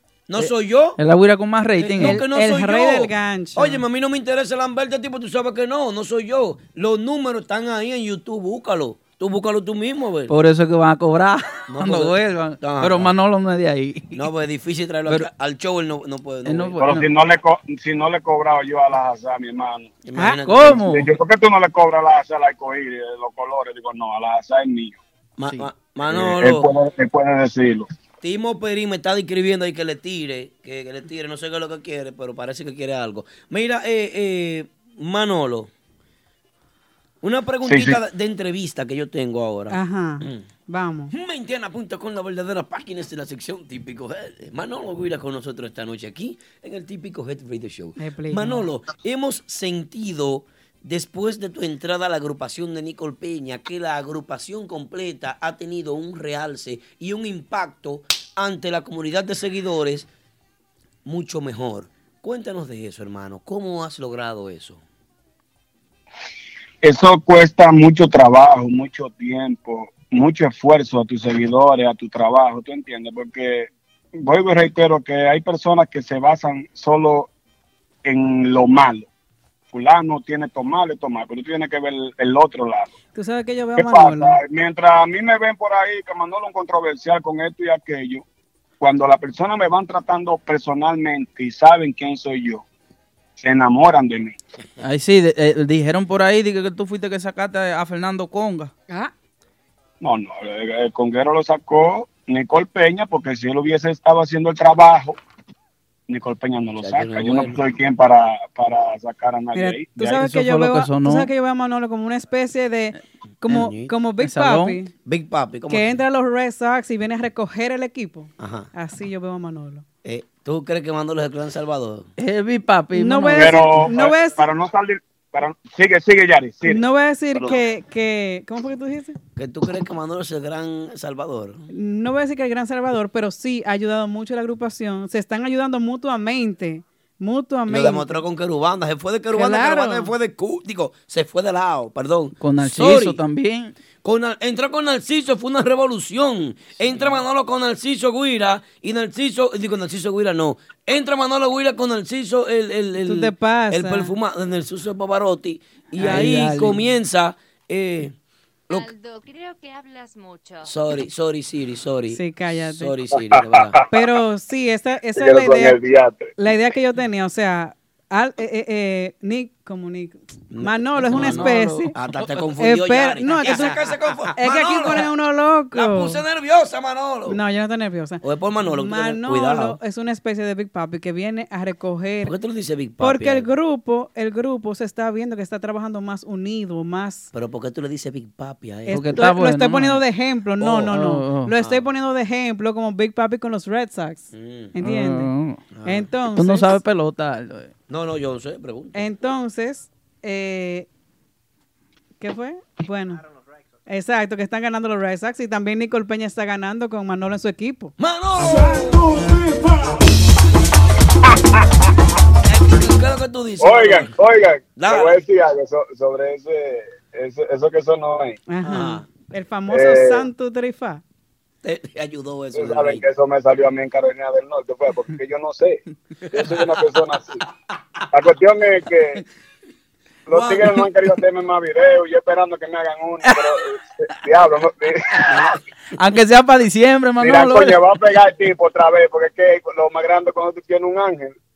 No Eh, soy yo. Es la güira con más rating. No, eh. que no el soy rey yo. del gancho. Oye, a mí no me interesa el Lambert, tipo, tú sabes que no, no soy yo. Los números están ahí en YouTube, búscalo. Tú búscalo tú mismo, ¿ver? Por eso es que van a cobrar No, cuando porque- vuelvan. Ah, Pero ah. Manolo no es de ahí. No, pues es difícil traerlo Pero- al show, él no, no puede. Él no puede. Pero si no le co- si no le cobraba yo a la Haza, mi hermano. Imagínate. ¿Cómo? Yo, ¿Por qué tú no le cobras a la Haza la arcoíris, los colores? Digo, no, a la Haza es mío. Ma- ma- Eh, Manolo. él, puede, él puede decirlo. Timo Perín me está describiendo ahí que le tire, que, que le tire, no sé qué es lo que quiere, pero parece que quiere algo. Mira, eh, eh, Manolo, una preguntita Sí, sí. De, entrevista que yo tengo ahora. Ajá, Mm. vamos. Maintiana.com, la verdadera página es de la sección Típico Head. Manolo Guira con nosotros esta noche aquí en el Típico Head Radio Show. Manolo, hemos sentido después de tu entrada a la agrupación de Nicole Peña que la agrupación completa ha tenido un realce y un impacto ante la comunidad de seguidores mucho mejor. Cuéntanos de eso, hermano. ¿Cómo has logrado eso? Eso cuesta mucho trabajo, mucho tiempo, mucho esfuerzo a tus seguidores, a tu trabajo, ¿tú entiendes? Porque voy y reitero que hay personas que se basan solo en lo malo. Fulano tiene esto malo, pero tú tienes que ver el, el otro lado. Tú sabes que yo veo ¿Qué a Manolo. pasa? Mientras a mí me ven por ahí que Manolo un controversial con esto y aquello, cuando las personas me van tratando personalmente y saben quién soy yo, se enamoran de mí. Ahí sí, de- eh, dijeron por ahí dije, que tú fuiste que sacaste a Fernando Conga. Ah, No, no, el, el conguero lo sacó Nicole Peña porque si él hubiese estado haciendo el trabajo Nicole Peña no lo Ya, saca. Yo no soy quien para, para sacar a nadie Mira, ahí. tú sabes, que yo veo, que tú sabes que yo veo a Manolo como una especie de, como, El- como Big. Papi, Big Papi, ¿cómo que así? entra a los Red Sox y viene a recoger el equipo. Ajá. Así yo veo a Manolo. Eh, ¿Tú crees que Manolo es el gran Salvador? Es Big Papi. No voy a decir- Pero no eh, decir- para no salir, para, sigue, sigue, Yari. sigue. No voy a decir Perdón. que, que, ¿cómo fue que tú dijiste? ¿Que tú crees que Manolo es el gran Salvador? No voy a decir que el Gran Salvador, pero sí ha ayudado mucho a la agrupación. Se están ayudando mutuamente. Lo Mutuamente. demostró con Querubanda. Se fue de Querubanda, Claro. Querubanda se fue de digo, se fue de lado, perdón. Con Narciso Sorry. también. Con, entró con Narciso, fue una revolución. Entra Manolo con Narciso Guira y Narciso, digo Narciso Guira no. Entra Manolo Guira con Narciso, el, el, el, el perfumado, Narciso Pavarotti. Y Ay, ahí dale. comienza. Eh, Aldo, creo que hablas mucho. sorry, sorry, Siri, sorry. Sí, cállate. Sorry, Siri, de verdad. Pero sí, esa, esa es la idea. La idea que yo tenía, o sea, al- eh, eh, eh, Nick, como Nick. Manolo es una Manolo. especie. Hasta te confundió, Espera, no, es que, tú- que se es que aquí Manolo. a uno loco. La puse nerviosa, Manolo. No, yo no estoy nerviosa. O es por Manolo. que tú tienes- Manolo Cuidado. es una especie de Big Papi que viene a recoger. ¿Por qué tú le dices Big Papi? Porque el grupo, el grupo se está viendo que está trabajando más unido, más. Pero ¿por qué tú le dices Big Papi a él? Lo estoy poniendo de ejemplo, no, Oh, no, no. oh, oh. Lo estoy poniendo de ejemplo como Big Papi con los Red Sox. ¿Entiendes? Ah. Entonces. Tú no sabes pelota. Aldo. No, no, yo no sé, pregunto. Entonces, eh, ¿qué fue? Bueno. Exacto, que están ganando los Red Sox y también Nicole Peña está ganando con Manolo en su equipo. ¿Qué es lo que tú dices? Oigan, oigan, Dale. te voy a decir algo so- sobre ese, ese- eso que sonó ahí. Ajá. El famoso Eh, Santo Trifá. Te, te ayudó eso. Ustedes saben que eso me salió a mí en Carolina del Norte, fue porque yo no sé. Yo soy una persona así. La cuestión es que los Wow. tigres no han querido hacerme más videos, yo esperando que me hagan uno, pero eh, diablo, no, Aunque sea para diciembre, mira, Manolo. coño, va a pegar el tipo otra vez, porque es que lo más grande cuando tú tienes un ángel.